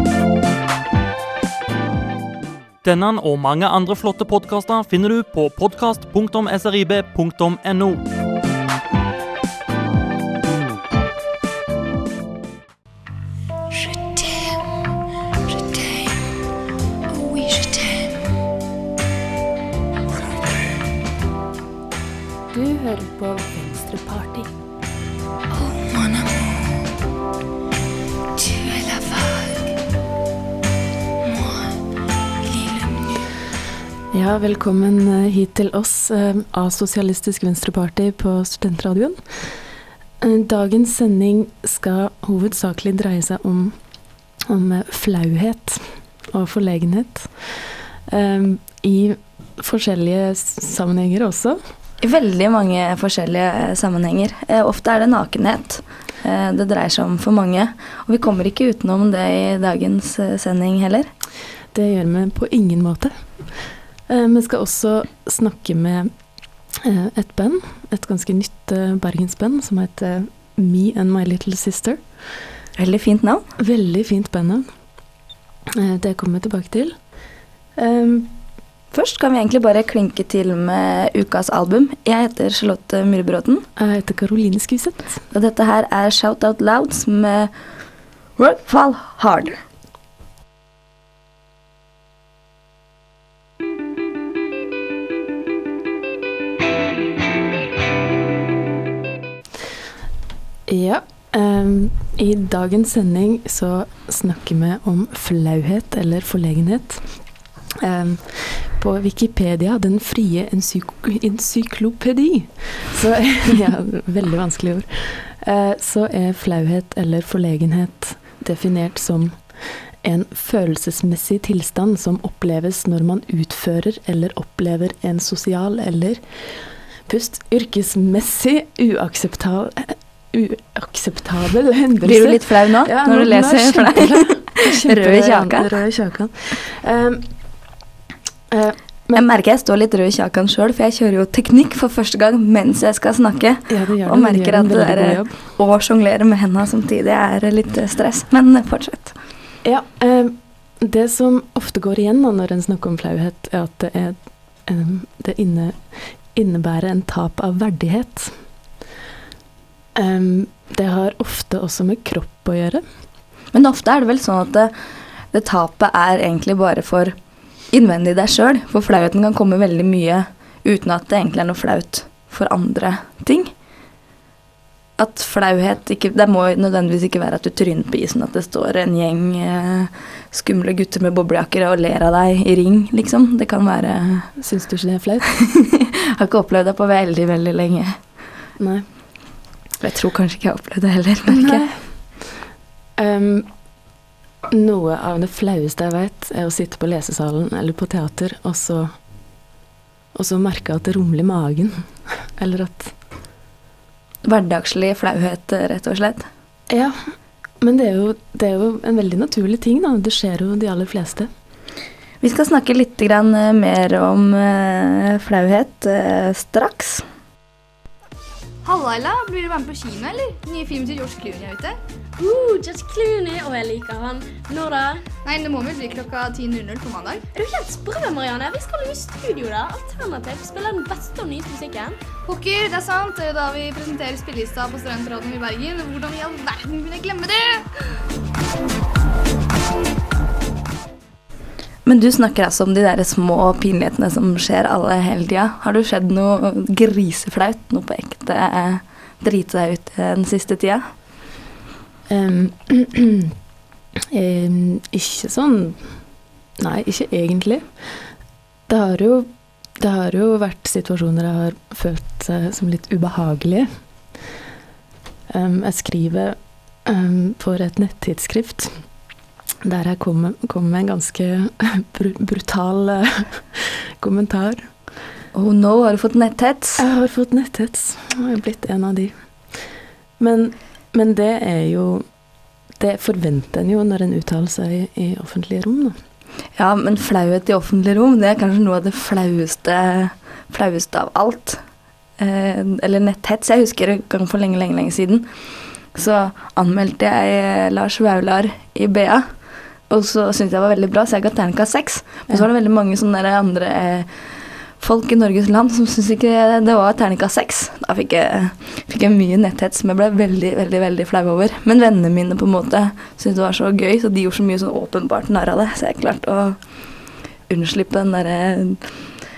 Denne og mange andre flotte podkaster finner du på podkast.srib.no. velkommen eh, hit til oss eh, av Sosialistisk Venstreparty på Studentradioen. Eh, Dagens sending skal hovedsakelig dreie seg om, om flauhet og forlegenhet. I forskjellige sammenhenger også. I veldig mange forskjellige sammenhenger. Ofte er det nakenhet eh, det dreier seg om for mange. Og vi kommer ikke utenom det i dagens sending heller. Det gjør vi på ingen måte. Eh, Vi skal også snakke med eh, et band, et ganske nytt eh, bergensband, som heter Me and My Little Sister. Veldig fint navn. Veldig fint bandnavn. Eh, Det kommer vi tilbake til. Eh, Først kan vi egentlig bare klinke til med ukas album. Jeg heter Charlotte Myhrbråten, Jeg heter Karoline Skuseth. og dette her er Shout Out Louds med Work Fall Hard. Ja. Um, I dagens sending så snakker vi om flauhet eller forlegenhet. Um, på Wikipedia, den frie encyklopedi, så Ja, veldig vanskelig ord. Uh, så er flauhet eller forlegenhet definert som en følelsesmessig tilstand som oppleves når man utfører eller opplever en sosial eller pust yrkesmessig uakseptabel uakseptabel hendelse. Blir du litt flau nå Ja, når du er leser røde for deg? Rød i kjakan. Rød i kjakan. Um, eh, Jeg merker jeg står litt rød i kjakan sjøl, for jeg kjører jo teknikk for første gang mens jeg skal snakke. ja, det gjør Og det. merker at det der- å sjonglere med henda samtidig er litt eh, stress. Men fortsett. Ja, um, det som ofte går igjen da, når en snakker om flauhet, er at det, er, um, det inne, innebærer en tap av verdighet. Em, det har ofte også med kropp å gjøre. Men ofte er det vel sånn at det, det tapet er egentlig bare for innvendig deg sjøl. For flauheten kan komme veldig mye uten at det egentlig er noe flaut for andre ting. At flauhet ikke Det må nødvendigvis ikke være at du tryner på isen, at det står en gjeng eh, skumle gutter med boblejakker og ler av deg i ring, liksom. Det kan være Syns du ikke det er flaut? Har ikke opplevd det på veldig, veldig lenge. Nei. Jeg tror kanskje ikke jeg har opplevd det heller. merker jeg. Noe av det flaueste jeg vet, er å sitte på lesesalen eller på teater, og så, og så merke at det rumler i magen. Eller at Hverdagslig flauhet, eh, rett og slett. Ja, men det er, jo, det er jo en veldig naturlig ting, da. Det skjer jo de aller fleste. Vi skal snakke litt grann, eh, mer om eh, flauhet straks. Halla, Ella. Blir du med på kino, eller? Nye film til George Clooney er ute. Uh, George Clooney, og jeg liker han. Når da? Nei, det må vel bli klokka 10.00 på mandag. Er du helt sprø, Marianne? Vi skal jo i studio, da. Alternativ. spiller den beste og nyeste musikken. Pokker, det er sant. Det er jo da vi presenterer spillelista på Studentradioen i Bergen. Hvordan i all verden kunne jeg glemme det? Men du snakker altså om de der små pinlighetene som skjer alle hele tida. Har det skjedd noe griseflaut, noe på ekte eh, drite deg ut eh, den siste tida? Um, um, ikke sånn Nei, ikke egentlig. Det har jo det har jo vært situasjoner jeg har følt seg som litt ubehagelige. Um, jeg skriver for et nettidsskrift der jeg kom, kom med en ganske br brutal uh, kommentar. Oh no, har du fått netthets? Jeg har fått netthets. Jeg har blitt en av de. Men, men det er jo Det forventer en jo når en uttaler seg i, i offentlige rom, da. Ja, men flauhet i offentlig rom, det er kanskje noe av det flaueste, flaueste av alt. eh, eller netthets. Jeg husker en gang for lenge, lenge, lenge siden. Så anmeldte jeg eh, Lars Vaular i BA. Og så syntes jeg det var veldig bra, så jeg ga terningkast seks. Men så var det veldig mange sånne andre eh, folk i Norges land som syntes ikke det var terningkast seks. Da fikk jeg, fikk jeg mye netthets som jeg ble veldig, veldig veldig flau over. Men vennene mine på en måte syntes det var så gøy, så de gjorde så mye sånn åpenbart narr av det. Så jeg klarte å unnslippe den derre